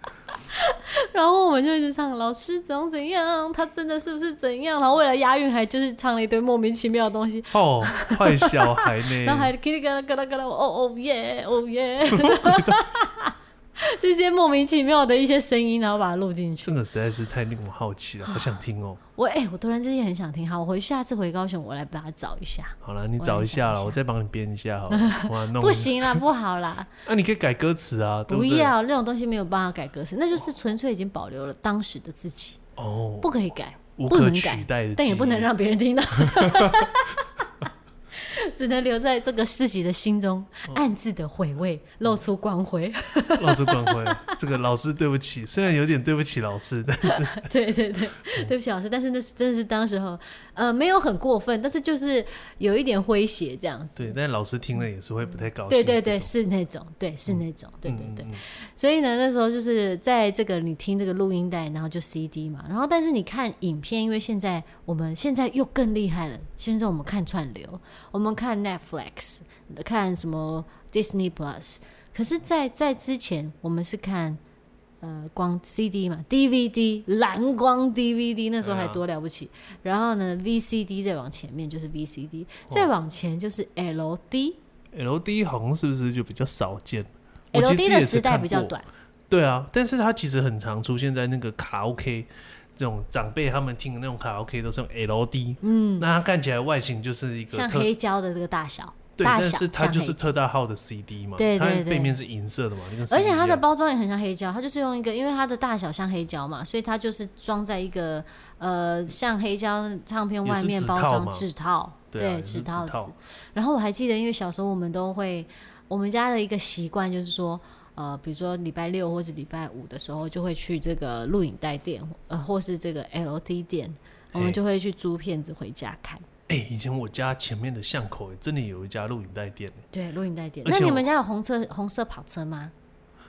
然后我们就一直唱老师怎样怎样，他真的是不是怎样？然后为了押韵，还就是唱了一堆莫名其妙的东西， 哦，坏小孩 呢？然后还叽里嘎啦嘎啦嘎啦，哦哦耶哦耶， 这些莫名其妙的一些声音，然后把它录进去这。个实在是太令我好奇啊了，好想听哦。我哎、我突然之间很想听，好，我回去下次回高雄，我来把它找一下。好了，你找一下了，我来想一下我再帮你编一下 好了。哇，弄不，行啦，不好啦，那你可以改歌词啊，对不对？要那种东西没有办法改歌词，那就是纯粹已经保留了当时的自己，哦，不可以改。无不可能取改代的，但也不能。让别人 听到， 只能留在这个自己的心中，哦暗自的回味，露出光辉。老师关怀这个老师，对不起，虽然有点对不起老 师，但对对对， 对不起老师，但是那是真的是当时候，呃，没有很过分，但是就是有一点诙谐这样子。对，但老师听了也是会不太高兴。嗯对对对，这种，是那种，对是那种，对对嗯对。嗯嗯所以呢，那时候就是在这个你听这个录音带，然后就 CD 嘛，然后但是你看影片，因为现在我们现在又更厉害了，现在我们看串流，我们看 Netflix，看什么 Disney Plus，可是在，在之前我们是看。呃，光 CD 嘛，DVD 蓝光 DVD 那时候还对啊多了不起，然后呢，VCD 再往前面就是 VCD，再往前就是 LD，LD、 L D 红是不是就比较少见？我其实 LD 也的是时代看比较过短，对啊，但是它其实很常出现在那个卡拉 OK 这种长辈他们听的那种卡拉 OK 都是用 L D，嗯，那它看起来外形就是一个像特黑胶的这个大小，对，大但小是它像就是黑特大号的 CD 嘛，对对它对背面是银色的嘛，就跟 CD 而且它的一样包装也很像黑胶，它就是用一个，因为它的大小像黑胶嘛，所以它就是装在一个呃像黑胶唱片外也面是纸套包嘛装纸套，对啊也是纸套纸套子。然后我还记得，因为小时候我们都会，我们家的一个习惯就是说。呃，比如说礼拜六或是礼拜五的时候，就会去这个录影带店，呃，或是这个 LD 店，我们嘿就会去租片子回家看。哎、以前我家前面的巷口真的有一家录影带店，对，录影带店。而那且你我们家有红色红色跑车吗？